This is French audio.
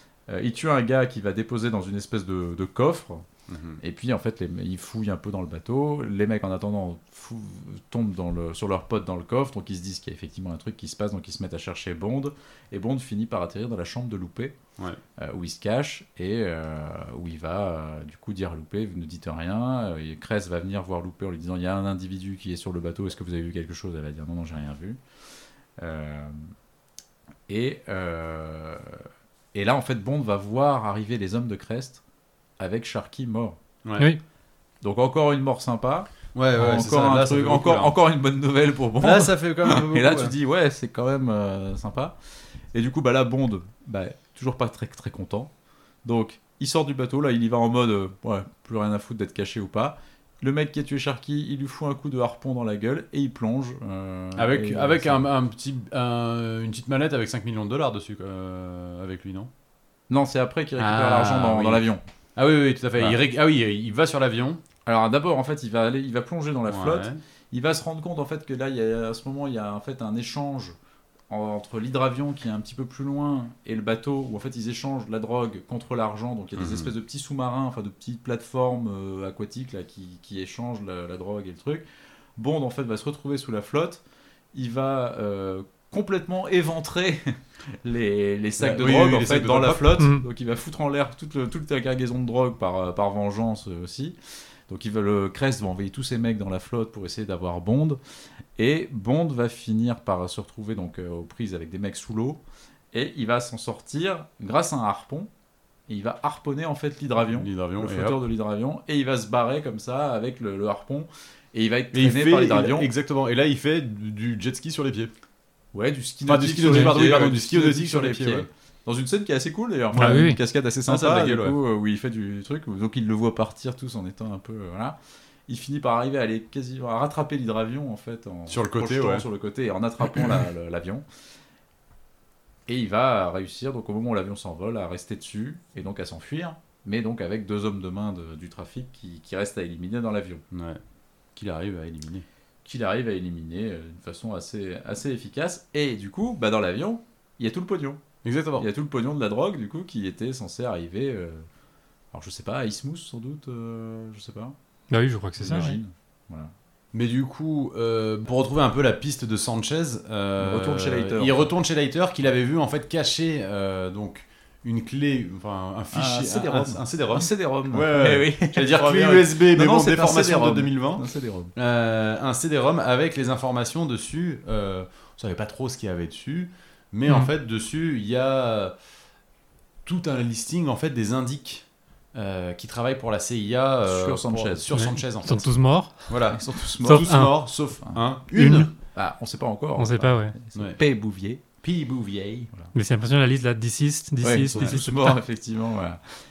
Euh, il tue un gars qui va déposer dans une espèce de, de coffre. Mhm. Et puis, en fait, les, il fouille un peu dans le bateau. Les mecs, en attendant, fou- tombent dans le, sur leur pote dans le coffre. Donc, ils se disent qu'il y a effectivement un truc qui se passe. Donc, ils se mettent à chercher Bond. Et Bond finit par atterrir dans la chambre de Loupé, Ouais. euh, où il se cache et euh, où il va, euh, du coup, dire à Loupé Vous ne dites rien. Euh, Et Cress va venir voir Loupé en lui disant Il y a un individu qui est sur le bateau. Est-ce que vous avez vu quelque chose Elle va dire Non, non, j'ai rien vu. Euh, et, euh, et là, en fait, Bond va voir arriver les hommes de Crest avec Sharky mort. Ouais. Oui. Donc encore une mort sympa, Ouais, ouais, c'est encore ça. un Là, ça fait truc, beaucoup, encore, là. encore une bonne nouvelle pour Bond. Là, ça fait quand même. et là, beaucoup, tu ouais. dis ouais, c'est quand même euh, sympa. Et du coup, bah là, Bond, bah, toujours pas très très content. Donc il sort du bateau, là, il y va en mode euh, ouais, plus rien à foutre d'être caché ou pas. Le mec qui a tué Sharky, il lui fout un coup de harpon dans la gueule et il plonge. euh, Avec, et- avec un, un petit, un- une petite mallette avec 5 millions de dollars dessus, quoi, euh, avec lui, non Non, c'est après qu'il récupère Ah, l'argent dans- oui. dans l'avion. Ah oui, oui, tout à fait. Voilà. Il ré- Ah oui, il va sur l'avion. Alors d'abord en fait il va aller, il va plonger dans la Ouais. flotte. Il va se rendre compte en fait que là il y a, à ce moment il y a en fait un échange en- entre l'hydravion qui est un petit peu plus loin et le bateau où en fait ils échangent la drogue contre l'argent. Donc il y a des Mhm. espèces de petits sous-marins, enfin de petites plateformes euh, aquatiques là qui, qui échangent la, la drogue et le truc. Bond en fait va se retrouver sous la flotte. Il va euh, complètement éventrer les, les sacs Bah, de oui, drogue oui, les en fait sacs de dans la drogue. flotte. Mhm. Donc il va foutre en l'air toute, le- toute la cargaison de drogue par, euh, par vengeance euh, aussi. Donc il va, le Crest va envoyer tous ses mecs dans la flotte pour essayer d'avoir Bond. Et Bond va finir par se retrouver donc euh, aux prises avec des mecs sous l'eau. Et il va s'en sortir grâce à un harpon. Et il va harponner en fait l'hydravion, L'hydravion, le et flotteur de l'hydravion. Et il va se barrer comme ça avec le, le harpon. Et il va être Et il traîné fait, par il- l'hydravion. exactement. Et là, il fait du, du jet ski sur les pieds. Ouais, du ski Enfin, du nautique ski sur nautique, les pardon, pieds, oui, pardon, ouais, du ski nautique sur les pieds, ouais. Dans une scène qui est assez cool d'ailleurs, Ah oui, une oui. cascade assez Ah, ça sympa va, du gueule, coup, euh, où il fait du truc, donc il le voit partir tous en étant un peu euh, voilà. Il finit par arriver à aller quasiment à rattraper l'hydravion en fait en Sur le se côté, projetant ouais. sur le côté et en attrapant la- le- l'avion. Et il va réussir donc au moment où l'avion s'envole à rester dessus et donc à s'enfuir, mais donc avec deux hommes de main de- du trafic qui, qui restent à éliminer dans l'avion Ouais. Qu'il arrive à éliminer. qu'il arrive à éliminer euh, d'une façon assez, assez efficace. Et du coup, bah, dans l'avion, il y a tout le pognon. Exactement. Il y a tout le pognon de la drogue, du coup, qui était censé arriver, euh, alors je sais pas, à Ismouth sans doute, euh, je sais pas. Bah oui, je crois que c'est ça. ouais. J'imagine. Voilà. Mais du coup, euh, pour retrouver un peu la piste de Sanchez, euh, Il retourne chez Leiter. Il retourne chez Leiter qu'il avait vu en fait cacher euh, donc une clé, enfin un Ah, fichier, CD-ROM. un- un, un CD-ROM. Un CD-ROM. Ouais, ouais, Eh oui. J'allais dire clé Bien. USB, mais Non, bon, non, c'est un déformation de CD-ROM. 2020. Un CD-ROM. Euh, un CD-ROM avec les informations dessus. Euh, on savait pas trop ce qu'il y avait dessus, mais en Mhm. fait dessus il y a tout un listing en fait des indiques euh, qui travaillent pour la CIA euh, Sur Sanchez. pour- sur Ouais. Sanchez en Ils sont fait. tous morts. Voilà, Ah, Ils sont tous Ils morts. sont Sauf tous un. morts sauf un, Une. Ah, on sait pas encore. On sait pas, ouais. Ouais. P. Bouvier. P. Bouvier. Voilà. Mais c'est impressionnant la liste là, deceased, Ouais, ils deceased, sont deceased. tous morts, effectivement. voilà.